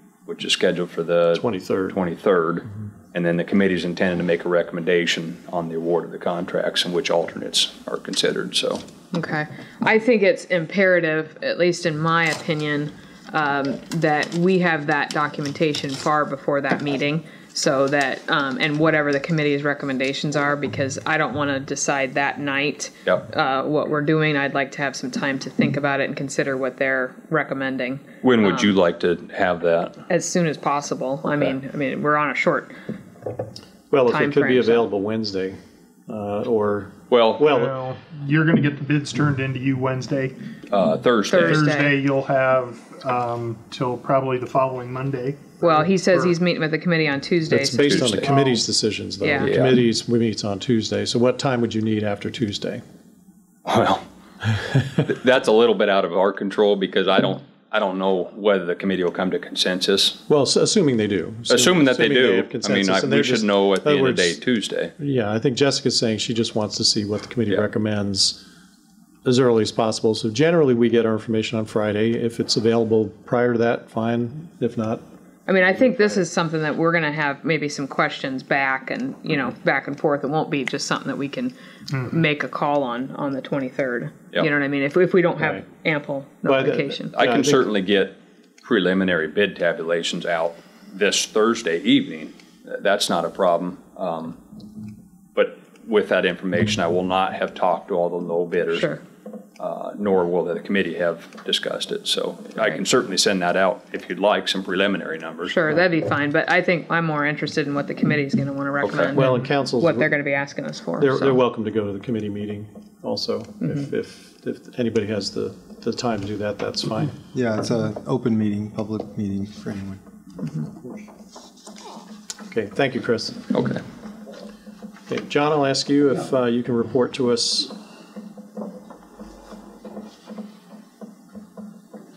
which is scheduled for the 23rd. 23rd. And then the committee's intended to make a recommendation on the award of the contracts and which alternates are considered, so. Okay. I think it's imperative, at least in my opinion, um, that we have that documentation far before that meeting so that, um, and whatever the committee's recommendations are, because I don't want to decide that night Yep. uh, what we're doing. I'd like to have some time to think about it and consider what they're recommending When would you like to have that? as soon as possible. I mean, I mean, we're on a short. Well, if it could be timeframes. available Wednesday, uh, or, Well, well, Well, you're going to get the bids turned into you Wednesday. uh, Thursday. Thursday. Thursday, you'll have um, till probably the following Monday. Well, he says Or- he's meeting with the committee on Tuesday. it's based on the Tuesday. committee's decisions, though. Yeah. The Yeah. committee's, we meet on Tuesday, so what time would you need after Tuesday? Well, th- that's a little bit out of our control because I don't, I don't know whether the committee will come to consensus. Well, s- assuming they do. Assuming that they do, have I mean, consensus, I- and they're we should just- know at the in end other of the day, words, Tuesday. Yeah, I think Jessica's saying she just wants to see what the committee Yeah. recommends as early as possible. So generally, we get our information on Friday. If it's available prior to that, fine. If not, I mean, I think this is something that we're going to have maybe some questions back and, you know, back and forth. It won't be just something that we can Mm-hmm. make a call on on the 23rd. Yeah. uh, You know what I mean? If, if we don't have Right. ample Well, I- notification. I Yeah, I can think- certainly get preliminary bid tabulations out this Thursday evening. Th- That's not a problem. Um, But with that information, I will not have talked to all the low bidders. sure. uh, Nor will the committee have discussed it. So I can certainly send that out if you'd like, some preliminary numbers. Sure. That'd be fine. But I think I'm more interested in what the committee's going to want to recommend. well, and and councils, what they're they're, going to be asking us for. so. they're welcome to go to the committee meeting also. If, if, if anybody has the, the time to do that, that's fine. Yeah, it's an open meeting, public meeting for anyone. Okay, thank you, Chris. Okay. Okay, John, I'll ask you if uh, you can report to us.